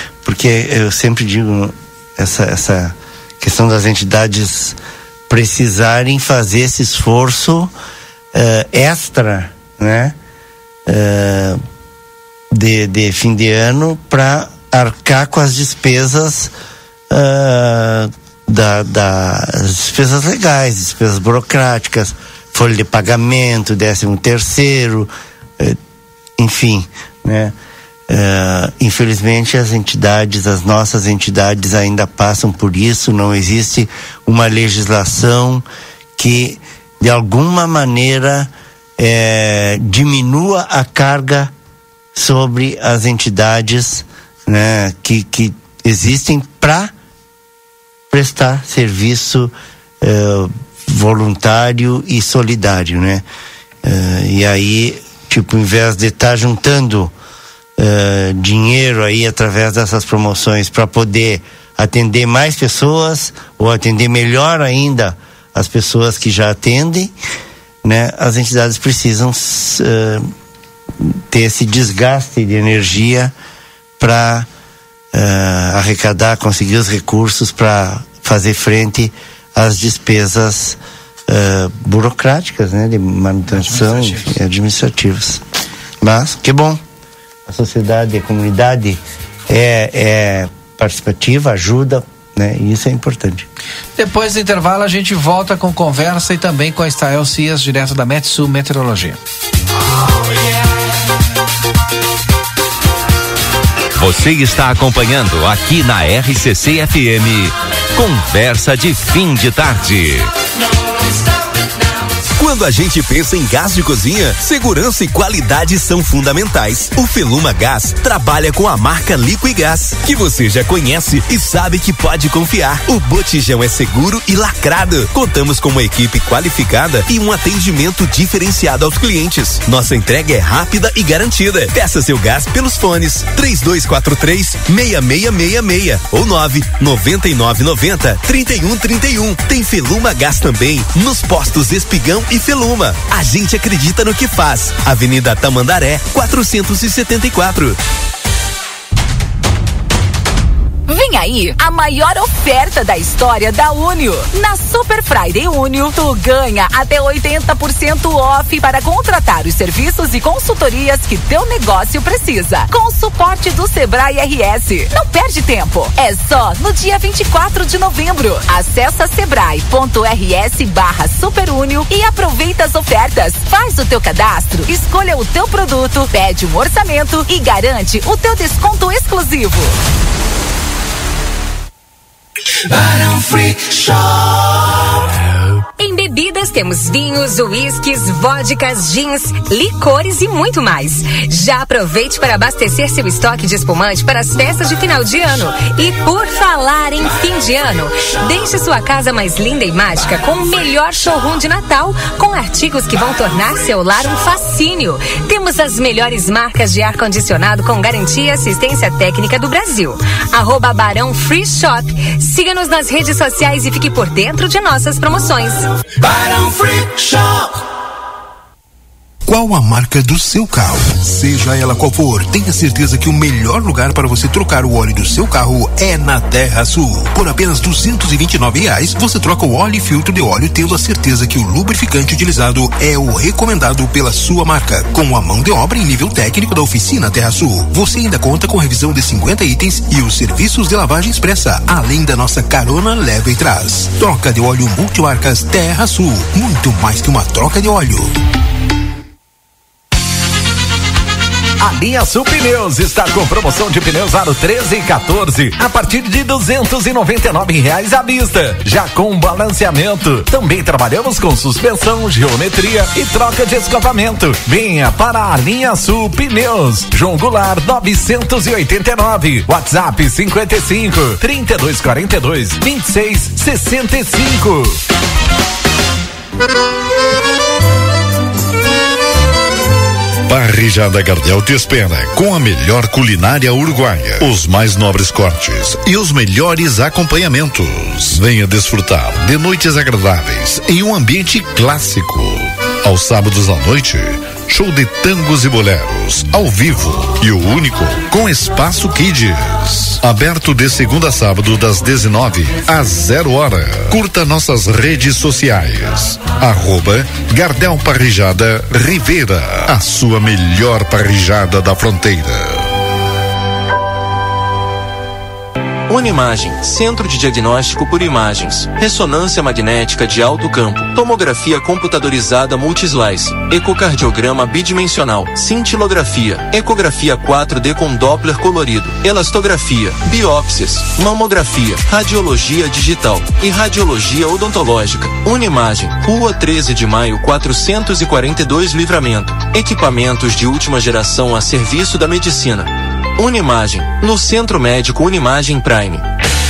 porque eu sempre digo, essa, essa questão das entidades precisarem fazer esse esforço eh, extra, né? Eh, de, de fim de ano para arcar com as despesas ah, da, das despesas legais, despesas burocráticas, folha de pagamento, décimo terceiro, enfim, né? Eh, infelizmente as entidades, as nossas entidades ainda passam por isso, não existe uma legislação que de alguma maneira eh, diminua a carga sobre as entidades né, que, que existem para prestar serviço eh, voluntário e solidário, né? E aí, tipo, em de estar juntando eh, dinheiro aí através dessas promoções para poder atender mais pessoas ou atender melhor ainda as pessoas que já atendem, né? As entidades precisam eh, ter esse desgaste de energia para arrecadar, conseguir os recursos para fazer frente às despesas eh, burocráticas, né, de manutenção e administrativas. Mas que bom, a sociedade, a comunidade é, é participativa, ajuda, né, e isso é importante. Depois do intervalo a gente volta com conversa e também com a Estael Cias, direto da Metsu Meteorologia. Você está acompanhando aqui na RCC FM. Conversa de fim de tarde. Quando a gente pensa em gás de cozinha, segurança e qualidade são fundamentais. O Feluma Gás trabalha com a marca Liquigás, que você já conhece e sabe que pode confiar. O botijão é seguro e lacrado. Contamos com uma equipe qualificada e um atendimento diferenciado aos clientes. Nossa entrega é rápida e garantida. Peça seu gás pelos fones 3243 6666 ou 9 9990 3131. Tem Feluma Gás também nos postos Espigão e Feluma. A gente acredita no que faz. Avenida Tamandaré, 474. Vem aí a maior oferta da história da Unio. Na Super Friday Unio, tu ganha até 80% off para contratar os serviços e consultorias que teu negócio precisa. Com suporte do Sebrae RS. Não perde tempo. É só no dia 24 de novembro. Acesse sebrae.rs barra superunio e aproveita as ofertas. Faz o teu cadastro, escolha o teu produto, pede um orçamento e garante o teu desconto exclusivo. Barão Free Shop. Em bebidas temos vinhos, uísques, vodkas, gins, licores e muito mais. Já aproveite para abastecer seu estoque de espumante para as festas de final de ano. E por falar em fim de ano, deixe sua casa mais linda e mágica com o melhor showroom de Natal, com artigos que vão tornar seu lar um fascínio. Temos as melhores marcas de ar-condicionado com garantia e assistência técnica do Brasil. Arroba Barão Free Shop. Siga-nos nas redes sociais e fique por dentro de nossas promoções. Barão Free Shop. Qual a marca do seu carro? Seja ela qual for, tenha certeza que o melhor lugar para você trocar o óleo do seu carro é na Terra Sul. Por apenas 229 reais, você troca o óleo e filtro de óleo tendo a certeza que o lubrificante utilizado é o recomendado pela sua marca. Com a mão de obra em nível técnico da oficina Terra Sul, você ainda conta com revisão de 50 itens e os serviços de lavagem expressa, além da nossa carona leva e traz. Troca de óleo multimarcas Terra Sul, muito mais que uma troca de óleo. A linha Sul Pneus está com promoção de pneus aro 13 e 14 a partir de duzentos e reais à vista, já com balanceamento. Também trabalhamos com suspensão, geometria e troca de escapamento. Venha para a linha Sul Pneus. João Goulart 989. WhatsApp 55 3242 2665. Parrijada Gardel te espera com a melhor culinária uruguaia, os mais nobres cortes e os melhores acompanhamentos. Venha desfrutar de noites agradáveis em um ambiente clássico. Aos sábados à noite, show de tangos e boleros, ao vivo e o único com espaço Kids. Aberto de segunda a sábado das 19 às 0 hora. Curta nossas redes sociais. Arroba Gardel Parrijada Rivera, a sua melhor parrijada da fronteira. Unimagem, Centro de Diagnóstico por Imagens, Ressonância Magnética de Alto Campo, Tomografia Computadorizada Multislice, Ecocardiograma Bidimensional, Cintilografia, Ecografia 4D com Doppler colorido, Elastografia, Biópsias, Mamografia, Radiologia Digital e Radiologia Odontológica. Unimagem, Rua 13 de Maio 442 Livramento, Equipamentos de última geração a serviço da medicina. Unimagem, no Centro Médico Unimagem Prime.